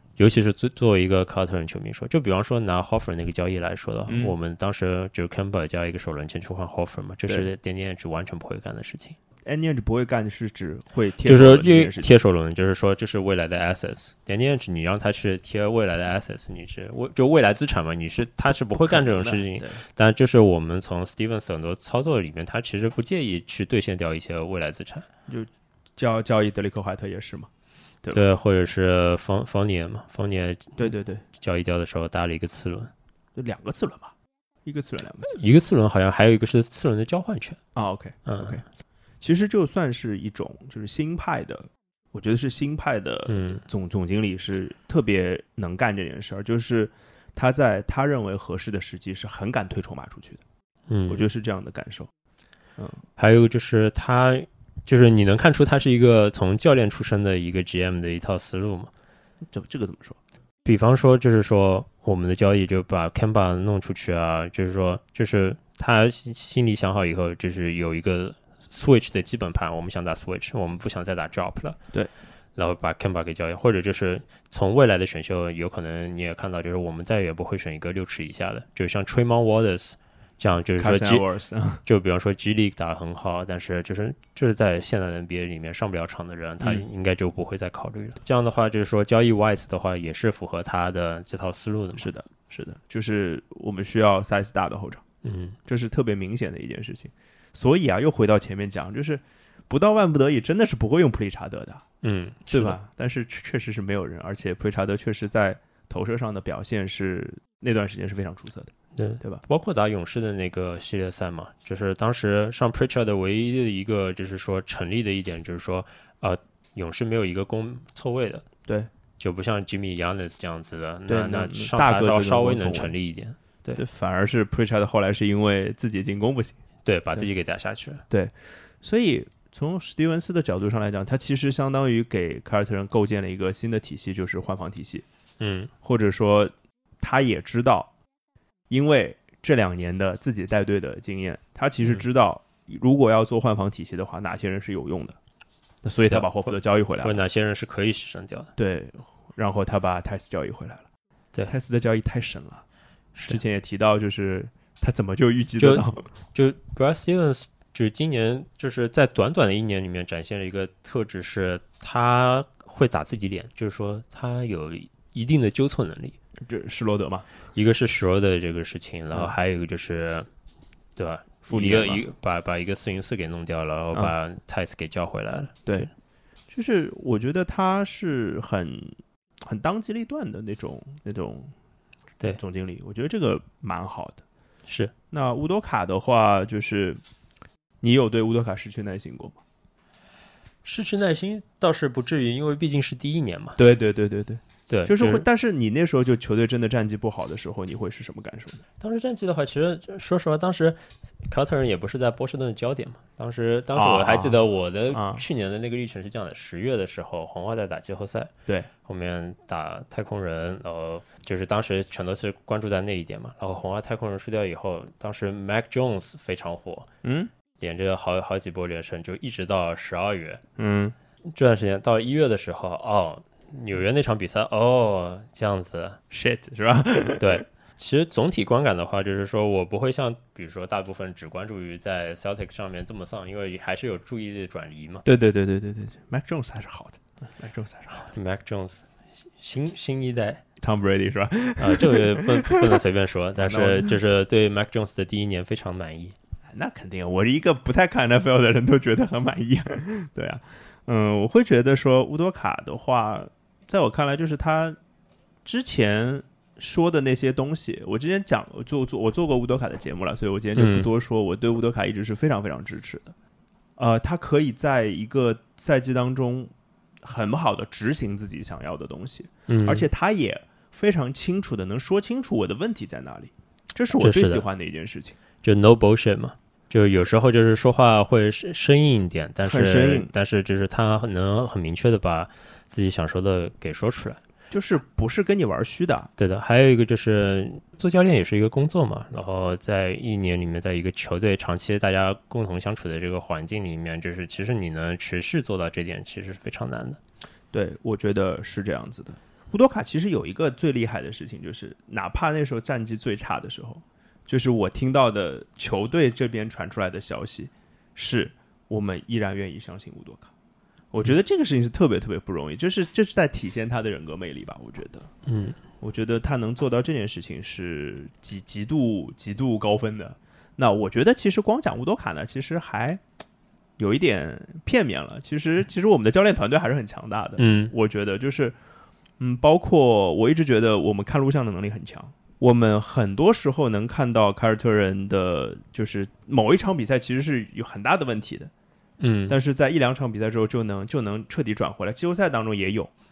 尤其是作作为一个卡特人球迷说，就比方说拿 Hoffer 那个交易来说的话，嗯我们当时就是 Kemba 加一个首轮签去换 Hoffer 嘛，这对是点点只完全不会干的事情， a n d 不会干的是指会贴就手是的这因为件事情贴首轮，就是说这是未来的 assets，点点只你让他去贴未来的 assets，你是未就未来资产嘛，你是他是不会干这种事情对。但就是我们从 Stevens 很多操作里面，他其实不介意去兑现掉一些未来资产，交交易德里克怀特也是嘛？对对，或者是方方年嘛，方年对对对交易掉的时候搭了一个次轮，就两个次轮吧，一个次轮两个次轮一个次轮好像还有一个是次轮的交换权，啊，OK。嗯 OK 其实就算是一种就是新派的，我觉得是新派的嗯总、总经理是特别能干这件事儿，就是他在他认为合适的时机是很敢推筹码出去的，嗯，我觉得是这样的感受。嗯还有就是他，就是你能看出他是一个从教练出身的一个 GM 的一套思路嘛？这这个怎么说？比方说，就是说我们的交易就把 Kemba 弄出去啊，就是说，就是他心心里想好以后，就是有一个 Switch 的基本盘，我们想打 Switch，我们不想再打 Drop 了。对。然后把 Kemba 给交易，或者就是从未来的选秀，有可能你也看到，就是我们再也不会选一个六尺以下的，就像 Tremont Waters 这样，就是卡说森 G- 沃斯，就比方说 G League 打得很好，但是就是就是在现在的 NBA 里面上不了场的人，他嗯应该就不会再考虑了。这样的话，就是说交易 Wise 的话，也是符合他的这套思路的嘛。是的，是的，就是我们需要 size 大的后场，嗯，这是特别明显的一件事情。所以啊，又回到前面讲，就是不到万不得已，真的是不会用普利查德的。嗯，对是的？吧？但是确确实是没有人，而且普利查德确实在投射上的表现是那段时间是非常出色的。对对吧？包括打勇士的那个系列赛嘛，就是当时上 Preacher 的唯一的一个就是说成立的一点就是说，呃，勇士没有一个攻错位的，对，就不像 Jimmy Yanis 这样子的，对那那那上大台个子倒的稍微攻错能位成立一点，对这反而是普利查德后来是因为自己进攻不行，对，把对自己给打下去了。所以从史蒂文斯的角度上来讲，他其实相当于给凯尔特人构建了一个新的体系，就是换防体系，嗯，或者说他也知道，因为这两年的自己带队的经验，他其实嗯知道如果要做换防体系的话，哪些人是有用的，那所以他对把霍福德交易回来或了者。哪些人是可以牺牲掉的？对，然后他把泰斯交易回来了。对泰斯的交易太神了。是之前也提到，就是他怎么就预计得就到？就 Brad Stevens 就是今年就是在短短的一年里面展现了一个特质，是他会打自己脸，就是说他有一定的纠错能力。 这施罗德嘛，一个是时候的这个事情，然后嗯还有一个就是，对吧？傅一里个叶嘛嗯一个把把一个四零四给弄掉了，然后把泰斯给叫回来了。对，就是我觉得他是很很当机立断的那种那种对总经理，我觉得这个蛮好的。是那乌多卡的话，就是你有对乌多卡失去耐心过吗？失去耐心倒是不至于，因为毕竟是第一年嘛。对对对对对，对，就是会。但是你那时候就球队真的战绩不好的时候，你会是什么感受呢？当时战绩的话，其实说实话，当时凯尔特人也不是在波士顿的焦点嘛。当时，当时我还记得我的啊啊啊去年的那个历程是这样的：十月的时候，红袜在打季后赛，对，后面打太空人，然后就是当时全都是关注在那一点嘛。然后红袜太空人输掉以后，当时 Mac Jones 非常火，嗯连着好好几波连胜，就一直到十二月嗯，这段时间，到一月的时候，哦，纽约那场比赛，哦，这样子， shit 是吧？对，其实总体观感的话，就是说我不会像比如说大部分只关注于在 Celtic 上面这么丧，因为还是有注意力的转移嘛。对对对对对对对，Mac Jones 还是好的嗯，Mac Jones 还是好的 Mac Jones 新新一代，Tom Brady 是吧？啊、这个不不能随便说，但那我是就是对 Mac Jones 的第一年非常满意。那肯定，我是一个不太看 NFL 的人都觉得很满意。对啊， 嗯，我会觉得说乌多卡的话，在我看来就是他之前说的那些东西，我之前讲我做做我做过乌多卡的节目了，所以我今天就不嗯多说。我对乌多卡一直是非常非常支持的。呃，他可以在一个赛季当中很好的执行自己想要的东西，嗯而且他也非常清楚的能说清楚我的问题在哪里，这是我这最是的喜欢的一件事情。就 no bullshit 嘛，就有时候就是说话会生生硬一点，但很生是硬但是就是他能很明确的把自己想说的给说出来。就是不是跟你玩虚的，对的，还有一个就是做教练也是一个工作嘛，然后在一年里面，在一个球队长期大家共同相处的这个环境里面，就是其实你能持续做到这点，其实是非常难的。对我觉得是这样子的。乌多卡其实有一个最厉害的事情，就是哪怕那时候战绩最差的时候，就是我听到的球队这边传出来的消息，是我们依然愿意相信乌多卡。我觉得这个事情是特别特别不容易，就是这是在体现他的人格魅力吧。我觉得，嗯，我觉得他能做到这件事情是极极度极度高分的。那我觉得其实光讲乌多卡呢，其实还有一点片面了。其实其实我们的教练团队还是很强大的，嗯，我觉得就是，嗯，包括我一直觉得我们看录像的能力很强，我们很多时候能看到凯尔特人的，就是某一场比赛其实是有很大的问题的，嗯，但是在一两场比赛之后就能就能彻底转回来。季后赛当中也有，